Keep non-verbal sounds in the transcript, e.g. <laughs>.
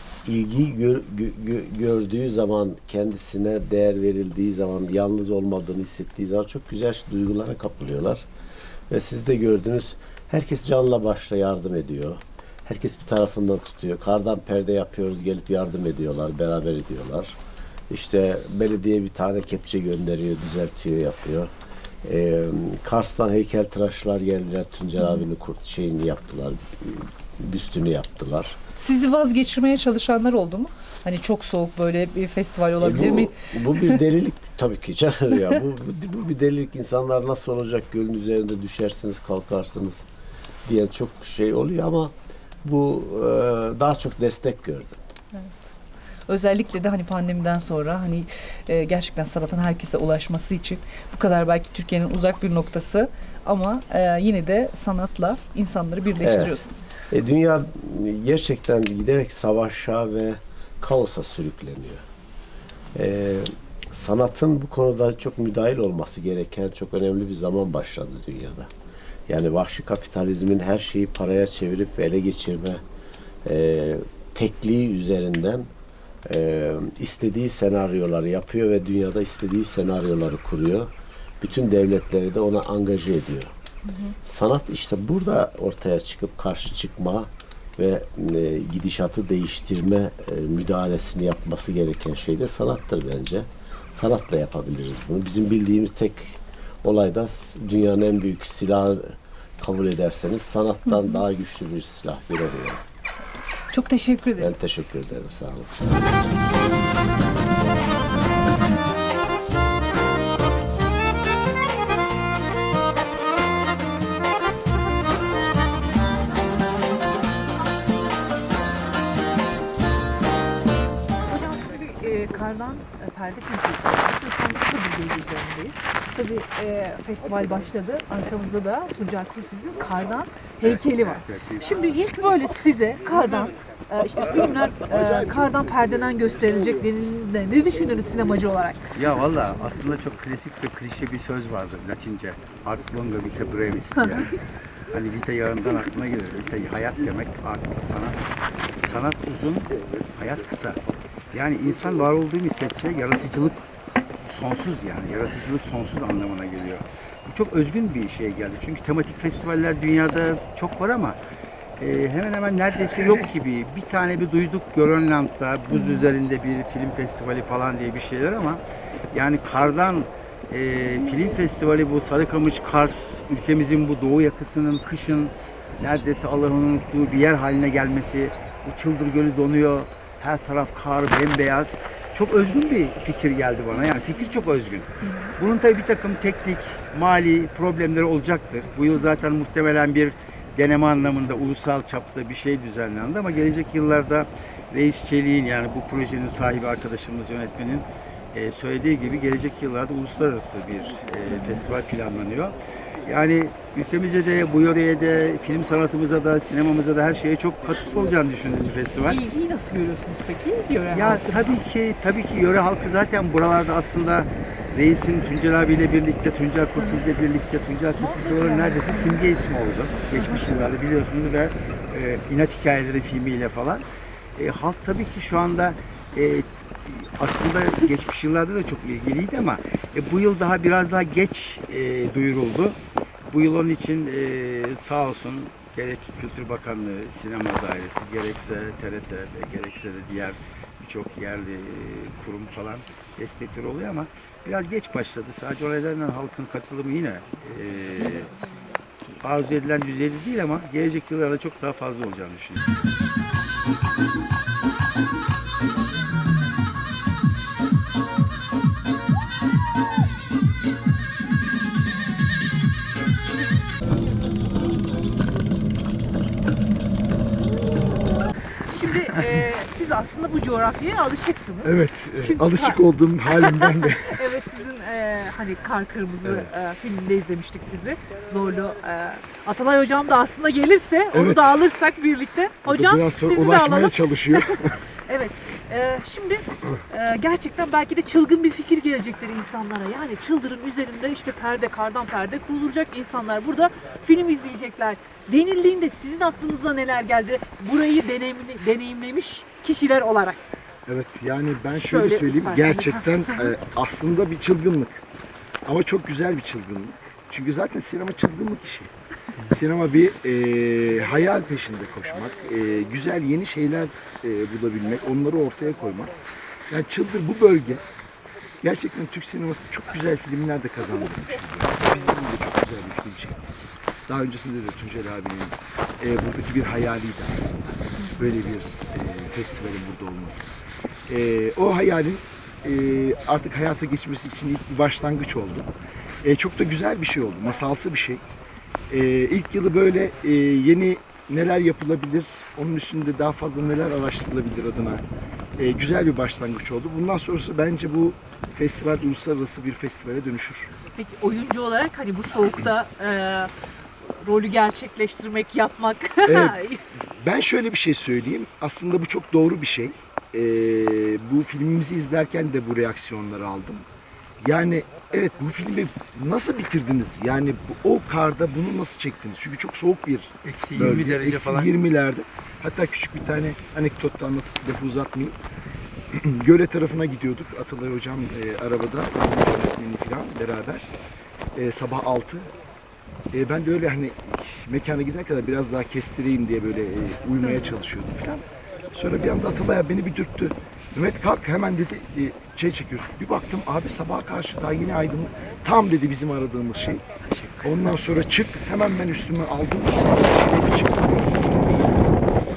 ilgiyi gör- gö- gö- gördüğü zaman kendisine değer verildiği zaman yalnız olmadığını hissettiği zaman çok güzel duygulara kapılıyorlar. Ve siz de gördünüz herkes canla başla yardım ediyor. Herkes bir tarafından tutuyor. Kardan perde yapıyoruz gelip yardım ediyorlar, beraber ediyorlar. İşte belediye bir tane kepçe gönderiyor, düzeltiyor, yapıyor. Ee, Kars'tan heykeltıraşlar geldiler. Tuncel abinin kurt şeyini yaptılar. Büstünü yaptılar. Sizi vazgeçirmeye çalışanlar oldu mu? Hani çok soğuk böyle bir festival olabilir E bu, mi? Bu bir delilik <laughs> tabii ki canım ya. Bu, bu, bu bir delilik. İnsanlar nasıl olacak gölün üzerinde düşersiniz kalkarsınız diye çok şey oluyor ama bu e, daha çok destek gördüm. Özellikle de hani pandemiden sonra hani e, gerçekten sanatın herkese ulaşması için bu kadar belki Türkiye'nin uzak bir noktası ama e, yine de sanatla insanları birleştiriyorsunuz. E, dünya gerçekten giderek savaşa ve kaosa sürükleniyor. E, sanatın bu konuda çok müdahil olması gereken çok önemli bir zaman başladı dünyada. Yani vahşi kapitalizmin her şeyi paraya çevirip ele geçirme e, tekliği üzerinden e, istediği senaryoları yapıyor ve dünyada istediği senaryoları kuruyor. Bütün devletleri de ona angaje ediyor. Sanat işte burada ortaya çıkıp karşı çıkma ve e, gidişatı değiştirme e, müdahalesini yapması gereken şey de sanattır bence. Sanatla yapabiliriz bunu. Bizim bildiğimiz tek olay da dünyanın en büyük silahı kabul ederseniz sanattan daha güçlü bir silah göremiyorum. Çok teşekkür ederim. Ben teşekkür ederim. Sağ olun. E, kardan e, perde kültürü. Şu anda Kadir Gölü üzerindeyiz. Tabii e, festival başladı. Arkamızda da Tuncel Kurtiz'in kardan heykeli var. Şimdi ilk böyle size kardan e, işte filmler e, kardan perdeden gösterilecek denildiğinde ne düşündünüz sinemacı olarak? Ya valla aslında çok klasik ve klişe bir söz vardır Latince. Ars longa vita brevis diye. hani vita yağından aklına gelir. Vita hayat demek aslında sanat. Sanat uzun, hayat kısa. Yani insan var olduğu müddetçe yaratıcılık sonsuz yani. Yaratıcılık sonsuz anlamına geliyor. Bu çok özgün bir şeye geldi. Çünkü tematik festivaller dünyada çok var ama e, hemen hemen neredeyse yok gibi. Bir tane bir duyduk Grönland'da buz üzerinde bir film festivali falan diye bir şeyler ama yani kardan e, film festivali bu Sarıkamış Kars ülkemizin bu doğu yakasının kışın neredeyse Allah'ın unuttuğu bir yer haline gelmesi bu Çıldır Gölü donuyor her taraf kar bembeyaz çok özgün bir fikir geldi bana. Yani fikir çok özgün. Bunun tabii bir takım teknik mali problemleri olacaktır. Bu yıl zaten muhtemelen bir deneme anlamında ulusal çapta bir şey düzenlendi ama gelecek yıllarda Reis Çelik'in yani bu projenin sahibi arkadaşımız yönetmenin e, söylediği gibi gelecek yıllarda uluslararası bir e, festival planlanıyor. Yani ülkemize de, bu yöreye de, film sanatımıza da, sinemamıza da her şeye çok katkısı olacağını düşündüğümüz bir festival. İlgiyi nasıl görüyorsunuz peki? Yöre Ya halkı? tabii ki tabii ki yöre halkı zaten buralarda aslında Reis'in Tuncel abiyle birlikte, Tuncel Kurtiz'le birlikte, Tuncel Kurtiz oraların neredeyse simge ismi oldu. Geçmiş yıllarda biliyorsunuz ve e, inat hikayeleri filmiyle falan. E, halk tabii ki şu anda e, aslında geçmiş yıllarda da çok ilgiliydi ama e, bu yıl daha biraz daha geç e, duyuruldu. Bu yıl onun için e, sağ olsun gerek Kültür Bakanlığı, Sinema Dairesi, gerekse TRT ve gerekse de diğer birçok yerli e, kurum falan destekleri oluyor ama biraz geç başladı. Sadece olaylarla halkın katılımı yine eee arzu edilen düzeyde değil ama gelecek yıllarda çok daha fazla olacağını düşünüyorum. Aslında bu coğrafyaya alışıksınız. Evet, e, Çünkü alışık kar- olduğum <laughs> halimden de. <laughs> Evet sizin e, hani Kar Kırmızı e, filminde izlemiştik sizi. Zorlu. E, Atalay hocam da aslında gelirse onu Evet. da alırsak birlikte. Hocam Biraz sizi de alalım. çalışıyor. <laughs> Evet. e, şimdi e, gerçekten belki de çılgın bir fikir gelecektir insanlara. Yani çıldırın üzerinde işte perde, kardan perde kurulacak insanlar burada film izleyecekler. Denildiğinde sizin aklınıza neler geldi? Burayı deneyimlemiş kişiler olarak. Evet, yani ben şöyle, Şöyle söyleyeyim. isterseniz. Gerçekten e, aslında bir çılgınlık. Ama çok güzel bir çılgınlık. Çünkü zaten sinema çılgınlık işi. Sinema bir e, hayal peşinde koşmak, e, güzel yeni şeyler e, bulabilmek, onları ortaya koymak. Yani Çıldır bu bölge gerçekten Türk sineması çok güzel filmler de kazandırmış. Bizden de çok güzel bir film çekti. Daha öncesinde de Tuncel abinin e, buradaki bir hayaliydi aslında. Böyle bir e, festivalin burada olması. E, o hayalin e, artık hayata geçmesi için ilk bir başlangıç oldu. E, çok da güzel bir şey oldu, masalsı bir şey. E, ilk yılı böyle e, yeni neler yapılabilir, onun üstünde daha fazla neler araştırılabilir adına e, güzel bir başlangıç oldu. Bundan sonrası bence bu festival uluslararası bir festivale dönüşür. Peki oyuncu olarak hani bu soğukta e, rolü gerçekleştirmek, yapmak. Evet. <laughs> Ben şöyle bir şey söyleyeyim. Aslında bu çok doğru bir şey. Ee, bu filmimizi izlerken de bu reaksiyonları aldım. Yani evet bu filmi nasıl bitirdiniz? Yani bu, o karda bunu nasıl çektiniz? Çünkü çok soğuk bir Eksi bölge. 20 derece Eksi falan. 20'lerde. Hatta küçük bir tane anekdot da anlatıp lafı uzatmayayım. <clears throat> Göle tarafına gidiyorduk. Atalay hocam e, arabada, öğretmeni falan beraber. E, sabah 6. E, ben de öyle hani mekana gidene kadar biraz daha kestireyim diye böyle e, uyumaya çalışıyordum falan. Sonra bir anda Atalay beni bir dürttü. Mehmet kalk hemen dedi e, şey çekiyoruz. Bir baktım abi sabaha karşı daha yine aydınlık. Tam dedi bizim aradığımız şey. Ondan sonra çık hemen ben üstüme aldım. Çilek çıktım.